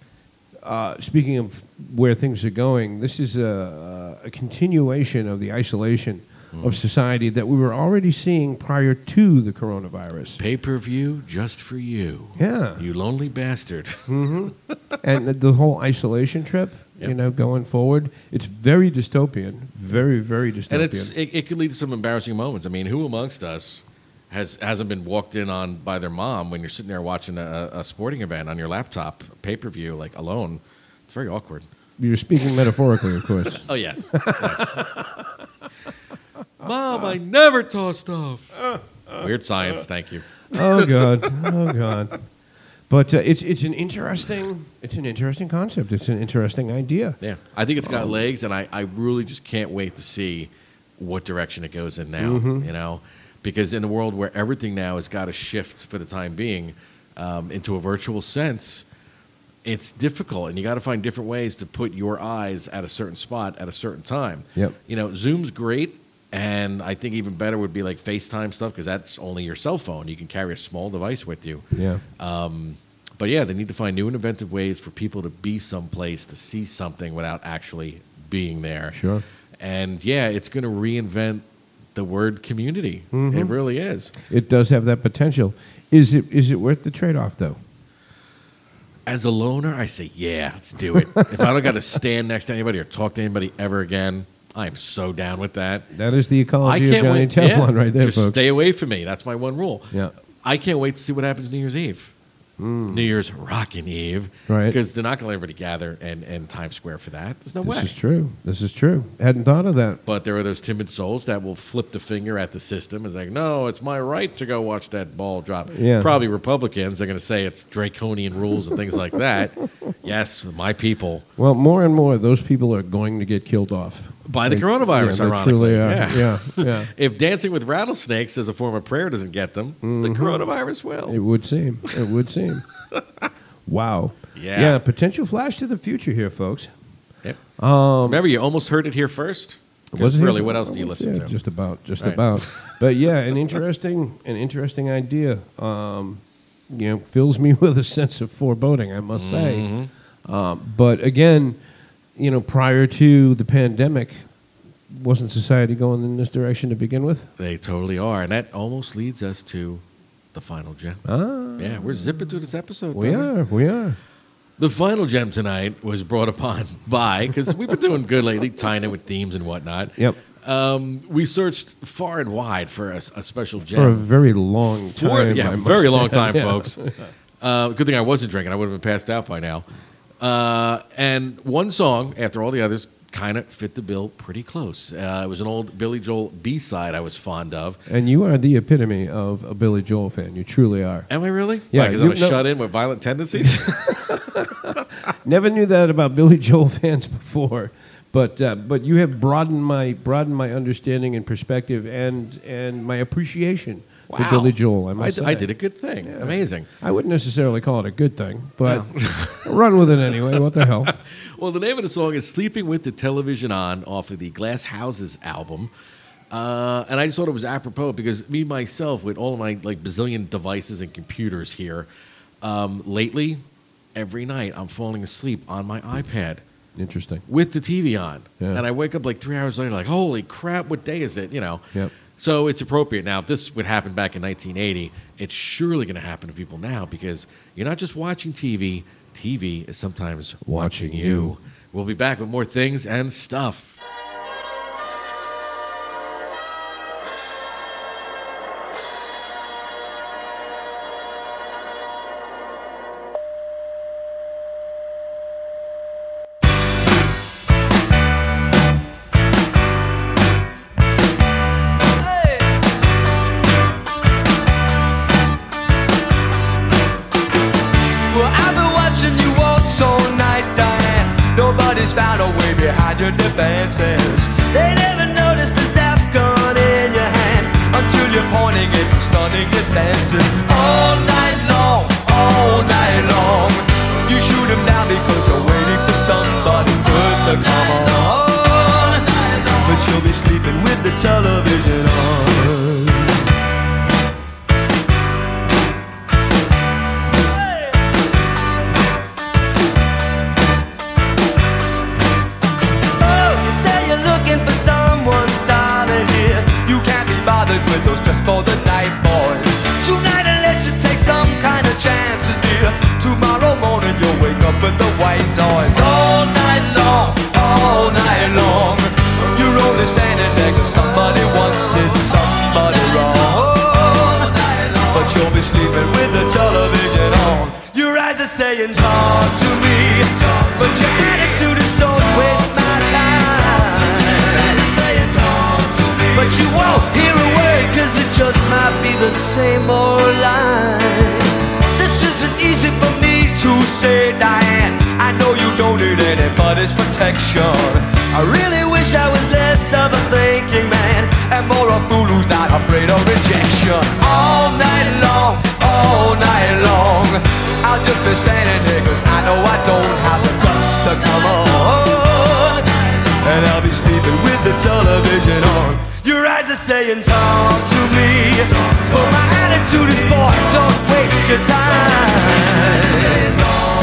uh, speaking of where things are going, this is a, a continuation of the isolation Hmm. of society that we were already seeing prior to the coronavirus. Pay per view just for you. Yeah. Mm-hmm. You lonely bastard. and the- the whole isolation trip Yep. you know, going forward. It's very dystopian, very, very dystopian. And it's it, it could lead to some embarrassing moments. I mean, who amongst us has hasn't been walked in on by their mom when you're sitting there watching a, a sporting event on your laptop, pay per view, like alone? It's very awkward. You're speaking metaphorically, of course. Oh yes. yes. mom, I never tossed off. Weird science. Thank you. oh god, oh god. But uh, it's it's an interesting it's an interesting concept. It's an interesting idea. Yeah, I think it's got legs, and I, I really just can't wait to see what direction it goes in now. Mm-hmm. You know, because in a world where everything now has got to shift for the time being um, into a virtual sense, it's difficult, and you got to find different ways to put your eyes at a certain spot at a certain time. Yep. You know, Zoom's great, and I think even better would be like FaceTime stuff because that's only your cell phone. You can carry a small device with you. Yeah. Um, But yeah, they need to find new and inventive ways for people to be someplace to see something without actually being there. Sure. And yeah, it's going to reinvent the word community. It really is. Mm-hmm. It does have that potential. Is it is it worth the trade off though? As a loner, I say, yeah, let's do it. if I don't got to stand next to anybody or talk to anybody ever again, I'm so down with that. That is the I ecology can't of Johnny wait. Teflon yeah, right there, just folks. stay away from me. That's my one rule. Yeah. I can't wait to see what happens New Year's Eve. New Year's Rockin' Eve, Mm. Right. Because they're not going to let everybody gather and, and Times Square for that. There's no this way. is true. This is true. Hadn't thought of that. But there are those timid souls that will flip the finger at the system and like, no, it's my right to go watch that ball drop. Yeah. Probably Republicans. They're going to say it's draconian rules and things like that. Yes, my people. Well, more and more those people are going to get killed off By the They- coronavirus, yeah, they ironically. truly are. Yeah. yeah. yeah. If dancing with rattlesnakes as a form of prayer doesn't get them, the coronavirus will. Mm-hmm. It would seem. It would seem. wow. Yeah. Yeah. Potential flash to the future here, folks. Yep. Um, Remember, you almost heard it here first. 'Cause was it really, him? what else do you listen Yeah, to? Just about. Just Right. about. But yeah, an interesting, an interesting idea. Um, you know, fills me with a sense of foreboding. I must say. Mm-hmm. Um, but again, you know, prior to the pandemic, wasn't society going in this direction to begin with? They totally are, and that almost leads us to the final gem. Ah, Yeah, we're zipping through this episode. we brother. are. We are. The final gem tonight was brought upon by because we've been doing good lately, tying it with themes and whatnot. Yep. Um, we searched far and wide for a, a special gem. For a very long time. For- yeah, I must very say. long time, Yeah. folks. Uh, good thing I wasn't drinking; I would have been passed out by now. Uh, and one song after all the others kind of fit the bill pretty close. Uh, it was an old Billy Joel B side I was fond of. And you are the epitome of a Billy Joel fan. You truly are. Am I really? Yeah, because you- I'm a no. shut in with violent tendencies. Never knew that about Billy Joel fans before, but uh, but you have broadened my broadened my understanding and perspective and and my appreciation for Billy Joel. I must I, say. I did a good thing. Amazing. Oh. I wouldn't necessarily call it a good thing, but run with it anyway. What the hell? Well, the name of the song is Sleeping with the Television On off of the Glass Houses album. Uh, and I just thought it was apropos because me, myself, with all of my like bazillion devices and computers here, um, lately, every night I'm falling asleep on my iPad Interesting. with the TV on. Yeah. And I wake up like three hours later, like, holy crap, what day is it? You know? Yep. So it's appropriate. Now, if this would happen back in 1980, it's surely going to happen to people now because you're not just watching TV, TV is sometimes watching, Watching you. you. We'll be back with more things and stuff. Well, I've been watching you waltz all night, Diane. Nobody's found a way behind your defenses. They never noticed the zap gun in your hand until you're pointing it and stunning your senses. All night long, all night long. You shoot him down because you're waiting for somebody good to come along. But you'll be sleeping with the television on. Oh, you say you're looking for someone solid here. You can't be bothered with those just for the night boys. Tonight, unless you take some kind of chances, dear. Tomorrow morning, you'll wake up with the white noise. All night long, all night long. You're only standing there 'cause somebody once did somebody wrong. But you'll be sleeping with the television on. Your eyes are saying, Talk to me. But your attitude is, Don't waste my time. But you won't hear a word 'cause it just might be the same old line. This isn't easy for me to say, Diane. I know you don't need anybody's protection. I really wish I was less of a thinking man and more a fool who's not afraid of rejection. All night long, all night long, I'll just be standing here 'cause I know I don't have the guts to come on. And I'll be sleeping with the television on. Your eyes are saying, Talk to me. but my attitude is boy, don't waste your time.